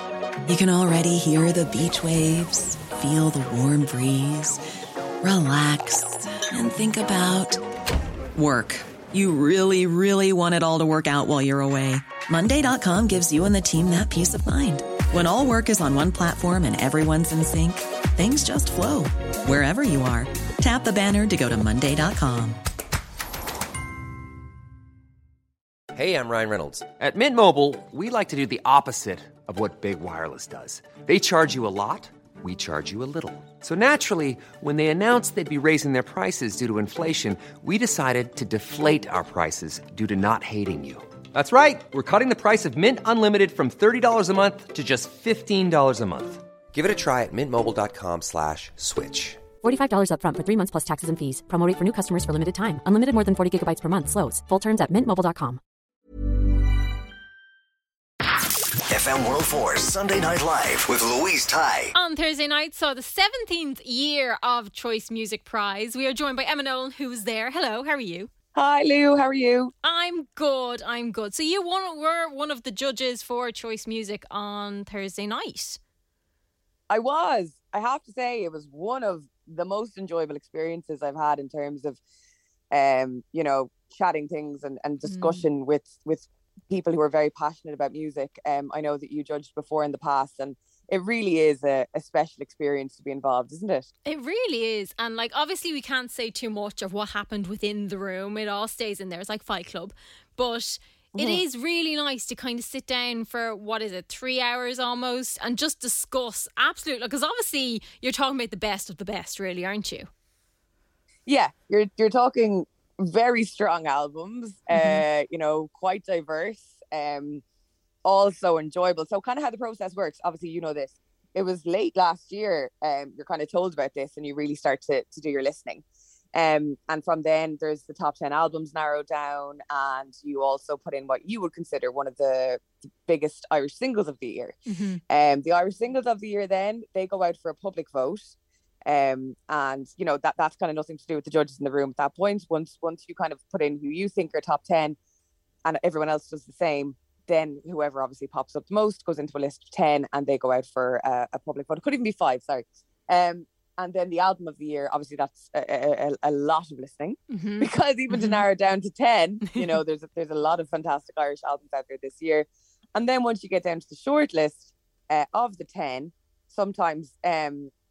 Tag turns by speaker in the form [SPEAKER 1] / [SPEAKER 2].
[SPEAKER 1] You can already hear the beach waves, feel the warm breeze, relax, and think about work. You really, really want it all to work out while you're away. Monday.com gives you and the team that peace of mind. When all work is on one platform and everyone's in sync, things just flow wherever you are. Tap the banner to go to Monday.com.
[SPEAKER 2] Hey, I'm Ryan Reynolds. At Mint Mobile, we like to do the opposite of what Big Wireless does. They charge you a lot, we charge you a little. So naturally, when they announced they'd be raising their prices due to inflation, we decided to deflate our prices due to not hating you. That's right. We're cutting the price of Mint Unlimited from $30 a month to just $15 a month. Give it a try at mintmobile.com slash switch.
[SPEAKER 3] $45 upfront for three months plus taxes and fees. Promote for new customers for limited time. Unlimited more than 40 gigabytes per month. Slows. Full terms at mintmobile.com.
[SPEAKER 4] FM 104 Sunday Night Live with Louise Ty.
[SPEAKER 5] On Thursday night saw the 17th year of Choice Music Prize. We are joined by Emma Nolan, who's there. Hello, how are you?
[SPEAKER 6] Hi, Lou. How are you?
[SPEAKER 5] I'm good. I'm good. So you one, were one of the judges for Choice Music on Thursday night.
[SPEAKER 6] I was. I have to say, it was one of the most enjoyable experiences I've had in terms of, um, you know, chatting things and, and discussion with with people who are very passionate about music. Um, I know that you judged before in the past, and it really is a, a special experience to be involved, isn't it?
[SPEAKER 5] It really is. And like obviously we can't say too much of what happened within the room. It all stays in there. It's like Fight Club. But it
[SPEAKER 6] Mhm.
[SPEAKER 5] is really nice to kind of sit down for what is it, three hours almost, and just discuss absolutely because obviously you're talking about the best of the best, really, aren't you?
[SPEAKER 6] Yeah, you're you're talking very strong albums. Uh, you know, quite diverse. Um, also enjoyable. So, kind of how the process works. Obviously, you know this. It was late last year. Um, you're kind of told about this, and you really start to to do your listening. Um, and from then, there's the top ten albums narrowed down, and you also put in what you would consider one of the biggest Irish singles of the year. Um, the Irish singles of the year, then they go out for a public vote. Um, and you know that that's kind of nothing to do with the judges in the room at that point. Once once you kind of put in who you think are top ten, and everyone else does the same, then whoever obviously pops up the most goes into a list of ten, and they go out for a, a public vote. It could even be five, sorry. Um, and then the album of the year, obviously that's a, a, a- lot of listening
[SPEAKER 5] Mm-hmm.
[SPEAKER 6] because even to narrow down to 10 you know there's a, there's a lot of fantastic irish albums out there this year and then once you get down to the short list uh, of the 10 sometimes um